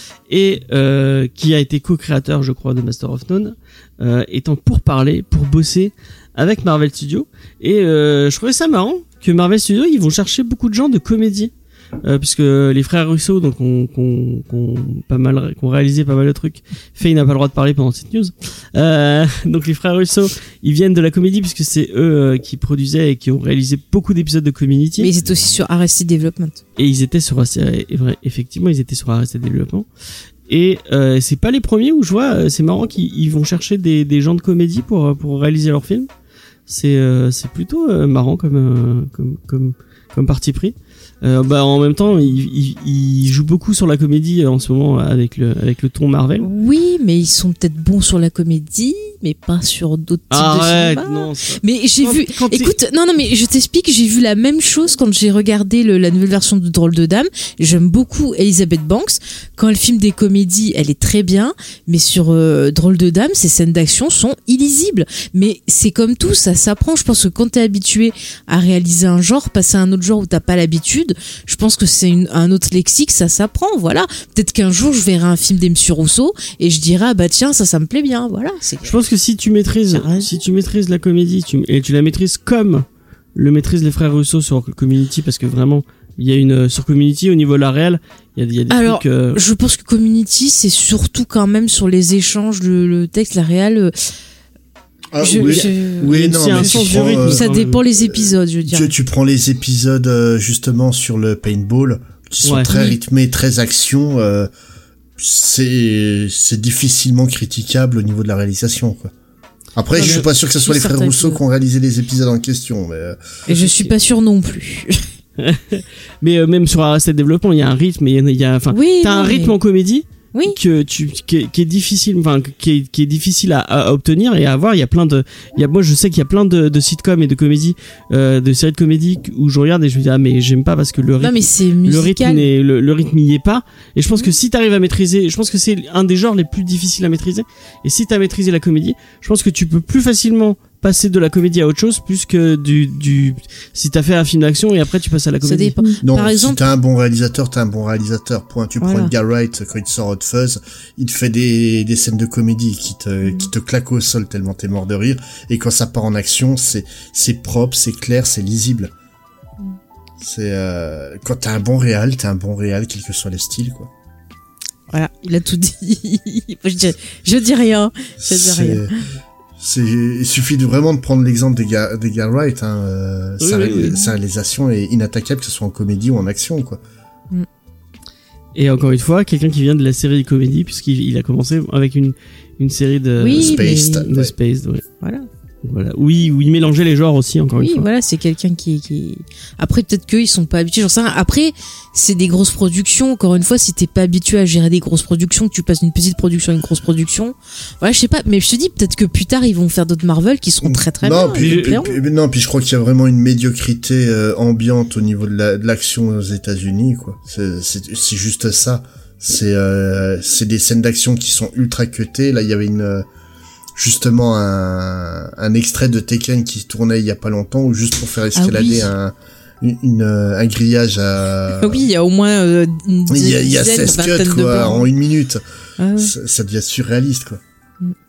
et euh, qui a été co-créateur, je crois, de Master of None, euh, est en pourparler pour bosser avec Marvel Studios. Et euh, je trouvais ça marrant que Marvel Studios, ils vont chercher beaucoup de gens de comédie. Euh, puisque les frères Russo, donc, ont, ont- ont pas mal, ont réalisé pas mal de trucs. Faye n'a pas le droit de parler pendant cette news. Euh, donc les frères Russo, ils viennent de la comédie puisque c'est eux euh, qui produisaient et qui ont réalisé beaucoup d'épisodes de Community. Mais ils étaient aussi sur Arrested Development. Et ils étaient sur effectivement, ils étaient sur Arrested Development. Et euh, c'est pas les premiers où je vois, euh, c'est marrant qu'ils ils vont chercher des, des gens de comédie pour euh, pour réaliser leur film. C'est euh, c'est plutôt euh, marrant comme comme comme comme parti pris. Euh, bah en même temps, il, il, il joue beaucoup sur la comédie euh, en ce moment avec le avec le ton Marvel. Oui, mais ils sont peut-être bons sur la comédie, mais pas sur d'autres types de Arrête, cinéma. non. Mais j'ai vu. quand Écoute, non, non, mais je t'explique. J'ai vu la même chose quand j'ai regardé le- la nouvelle version de Drôle de Dame. J'aime beaucoup Elizabeth Banks. Quand elle filme des comédies, elle est très bien. Mais sur euh, Drôle de Dame, ces scènes d'action sont illisibles. Mais c'est comme tout, ça s'apprend. Je pense que quand t'es habitué à réaliser un genre, passer à un autre genre où t'as pas l'habitude, je pense que c'est un autre lexique, ça s'apprend. Voilà. Peut-être qu'un jour je verrai un film d'M. Rousseau et je dirai ah bah tiens ça ça me plaît bien. Voilà. Je pense que si tu maîtrises, si tu maîtrises la comédie, tu, et tu la maîtrises comme le maîtrisent les frères Russo sur Community, parce que vraiment, il y a une sur Community au niveau de la réelle, il y a, il y a des Alors, trucs. euh, Je pense que Community, c'est surtout quand même sur les échanges, le, le texte, la réelle. Ah, je- oui, je- oui, non, mais tu prends, rythme, euh, ça dépend les épisodes, je dirais. tu, tu prends les épisodes euh, justement sur le paintball qui sont Ouais. très rythmés, très action. euh, c'est c'est difficilement critiquable au niveau de la réalisation. Quoi. Après, Non, je suis pas sûr que ce soit les frères Rousseau qui ont réalisé les épisodes en question. Mais euh, Et je suis pas sûre non plus. Mais euh, même sur Arrested Development, il y a un rythme, il y a, il y a- oui. t'as un rythme mais- en comédie Oui. que tu qui est, qui est difficile, enfin qui est, qui est difficile à, à obtenir et à avoir. Il y a plein de, il y a moi je sais qu'il y a plein de, de sitcoms et de comédies, euh, de séries de comédies où je regarde et je me dis ah mais j'aime pas parce que le rythme Non, mais le rythme le, le rythme y est pas et je pense que Mhm. si t'arrives à maîtriser je pense que c'est un des genres les plus difficiles à maîtriser et si t'as maîtrisé la comédie je pense que tu peux plus facilement passer de la comédie à autre chose plus que du du si t'as fait un film d'action et après tu passes à la Ça comédie dépend. non, Par si exemple- t'as un bon réalisateur, t'as un bon réalisateur. Point. Tu prends Voilà. Edgar Wright quand il sort Hot Fuzz, il te fait des, des scènes de comédie qui te Mm. qui te claquent au sol tellement t'es mort de rire. Et quand ça part en action, c'est c'est propre, c'est clair, c'est lisible. Mm. C'est euh, quand t'as un bon réal, t'as un bon réal, quel que soit le style, quoi. Voilà, il a tout dit. je, dis, je dis rien. Je dis rien. C'est, il suffit de vraiment de prendre l'exemple d'Edgar d'Edgar Wright. Hein, euh, Oui, sa, oui, ré- oui. sa réalisation est inattaquable, que ce soit en comédie ou en action, quoi. et encore une fois quelqu'un qui vient de la série de comédie puisqu'il il a commencé avec une une série de Oui, Spaced. de Ouais. Space ouais. Voilà. Voilà oui où il mélangeait les genres aussi encore Oui, une fois voilà, c'est quelqu'un qui, qui. Après, peut-être qu'ils sont pas habitués. J'en sais rien. Après, c'est des grosses productions. Encore une fois, si t'es pas habitué à gérer des grosses productions, que tu passes d'une petite production à une grosse production, voilà, je sais pas. Mais je te dis, peut-être que plus tard, ils vont faire d'autres Marvel qui seront très très non, bien. puis, puis- non, puis je crois qu'il y a vraiment une médiocrité euh, ambiante au niveau de la- de l'action aux États-Unis, quoi. C'est, c'est, c'est juste ça. C'est, euh, c'est des scènes d'action qui sont ultra cutées. Là, il y avait une, euh, justement un, un extrait de Tekken qui tournait il y a pas longtemps, où juste pour faire escalader Ah oui. un, une, une, euh, un grillage à. oui, il y a au moins euh, une Il y a, il y a dizaine, 16 vingtaine cuts, quoi, en une minute. Ah ouais. Ça, ça devient surréaliste, quoi.